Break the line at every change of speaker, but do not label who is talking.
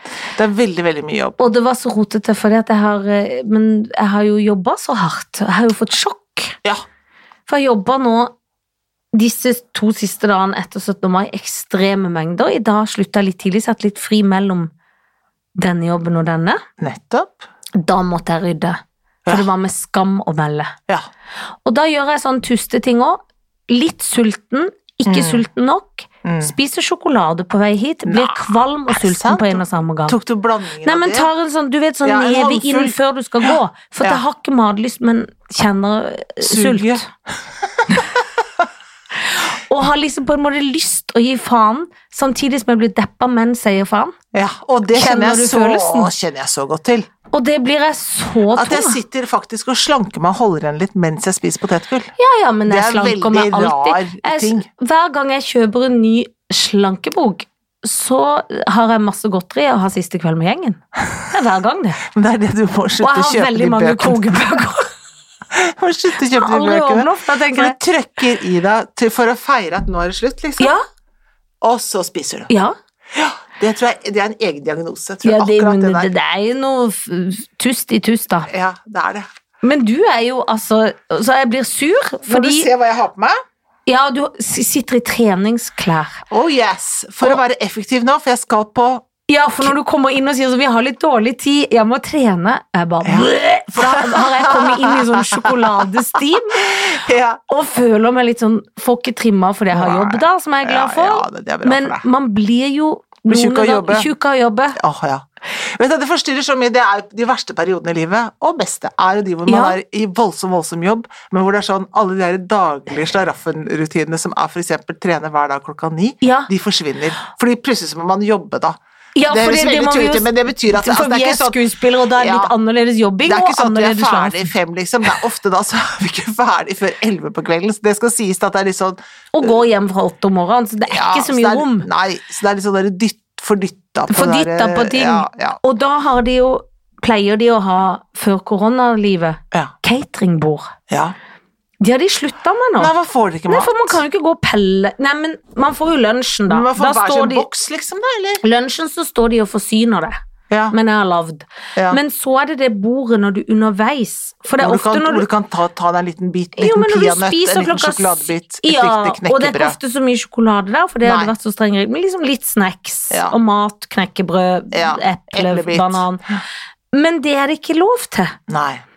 Det er veldig, veldig mye jobb.
Og det var så rotete, fordi at jeg har eh, Men jeg har jo jobba så hardt. Jeg har jo fått sjokk.
Ja.
For jeg jobba nå disse to siste dagene etter 17. mai ekstreme mengder. I dag slutta jeg litt tidlig, så jeg har hatt litt fri mellom denne jobben og denne.
Nettopp.
Da måtte jeg rydde. For
Ja.
det var med skam å melde.
Ja.
Og da gjør jeg sånn tusteting òg. Litt sulten, ikke
Mm.
sulten nok.
Mm.
Spiser sjokolade på vei hit, blir
Nei,
kvalm og
er det
sulten
sant?
på en og samme gang.
Tok du blandingen
Nei, men
av det?
tar en sånn, du vet, sånn
Ja, en
neve
håndfull.
inn før du skal gå. For at
Ja.
jeg har ikke matlyst, men kjenner eh,
Suget.
sult. og har liksom på en måte lyst å gi faen, samtidig som jeg blir deppa, men sier faen.
Ja, og det
Kjenner
kjenner,
du
jeg så,
følelsen?
kjenner jeg så godt til.
Og det blir jeg så
At jeg
tom av.
sitter faktisk og slanker meg og holder igjen litt mens jeg spiser potetgull.
Ja, ja, men
Det
jeg
er
slanker
veldig
meg alltid.
rar
Jeg,
ting.
hver gang jeg kjøper en ny slankebok, så har jeg masse godteri og har siste kveld med gjengen. Det er hver gang, det.
Men det er det du må
Og
slutte å
jeg har
kjøpe
veldig
de
mange
bøkene.
kogebøker.
Du må slutte å kjøpe de
Aldri
bøkene.
åpnet opp, da tenker
For
jeg.
du trøkker i deg til, for å feire at nå er det slutt, liksom.
Ja,
Og så spiser du.
ja.
Det tror jeg det er en egen diagnose. Tror
Ja, det,
jeg,
men
akkurat det,
det,
der.
det er jo noe f- tust i tust, da.
Ja, det er det.
Men du er jo altså Så jeg blir sur,
Må du
fordi
se hva jeg har på meg?
Ja, du s- sitter i treningsklær.
Oh yes! For å være effektiv nå, for jeg skal på
Ja, for når du kommer inn og sier så, vi har litt dårlig tid, jeg må trene, jeg bare
Ja.
«Bleh!» For da har jeg kommet inn i sånn sjokoladestim
ja.
og føler meg litt sånn Får ikke trimma fordi jeg har jobb, da, som jeg er glad
Ja,
for.
ja, det, det er bra
Men
for deg.
man blir jo
Blir tjukk av
noen ganger-
jobbe.
tjukk av jobbe.
Åh, ja. Vet du, det forstyrrer så mye. Det er jo de verste periodene i livet, og beste er jo de hvor man
Ja.
er i voldsom, voldsom jobb, men hvor det er sånn alle de der daglige slaraffenrutinene som er for eksempel trene hver dag klokka ni,
Ja.
de forsvinner. Fordi plutselig så må man jobbe da.
Ja,
det
for
høres
det- det
veldig
må vi
tydelig
jo-
ut, men det betyr at altså,
For
det
vi
er
er
ikke sånn
skuespillere, og det er litt
Ja.
annerledes jobbing.
det er ikke
og
sånn at vi er
annerledes slag.
ferdig fem, liksom. Det er ofte da så er vi ikke ferdig før elleve på kvelden. Så det skal sies at det er litt sånn
og går hjem fra åtte om morgenen, så det er
ja,
ikke så mye
det er-
rom.
Nei, så det er litt sånn der dytt, fordytta på det
Fordytta
der,
på ting.
Ja, ja,
Og da har de jo, pleier de å ha, før koronalivet,
ja,
cateringbord.
ja.
De har de slutta med nå.
Nei, hva får dere ikke
Nei,
mat?
for man kan jo ikke gå og pelle Nei, men man får jo lunsjen, da.
Men man får
da
hver sin
står de,
boks, liksom, da, eller?
lunsjen så står de og forsyner det.
Ja.
men jeg har lagd.
ja.
Men så er det det bordet når du underveis For det er
hvor du
ofte
kan,
når du
hvor du kan ta, ta deg en liten bit, en
Jo,
liten
men når du
peanøtt,
spiser
en liten
klokka s-
sjokoladebit, et
Ja,
lite
og det er ikke
knekkebrød.
ofte så mye sjokolade der, for det
Nei.
hadde vært så streng regel. Men liksom litt snacks
Ja.
og mat, knekkebrød,
Ja,
eple,
eplebit.
banan. Men det er det ikke lov til.
Nei.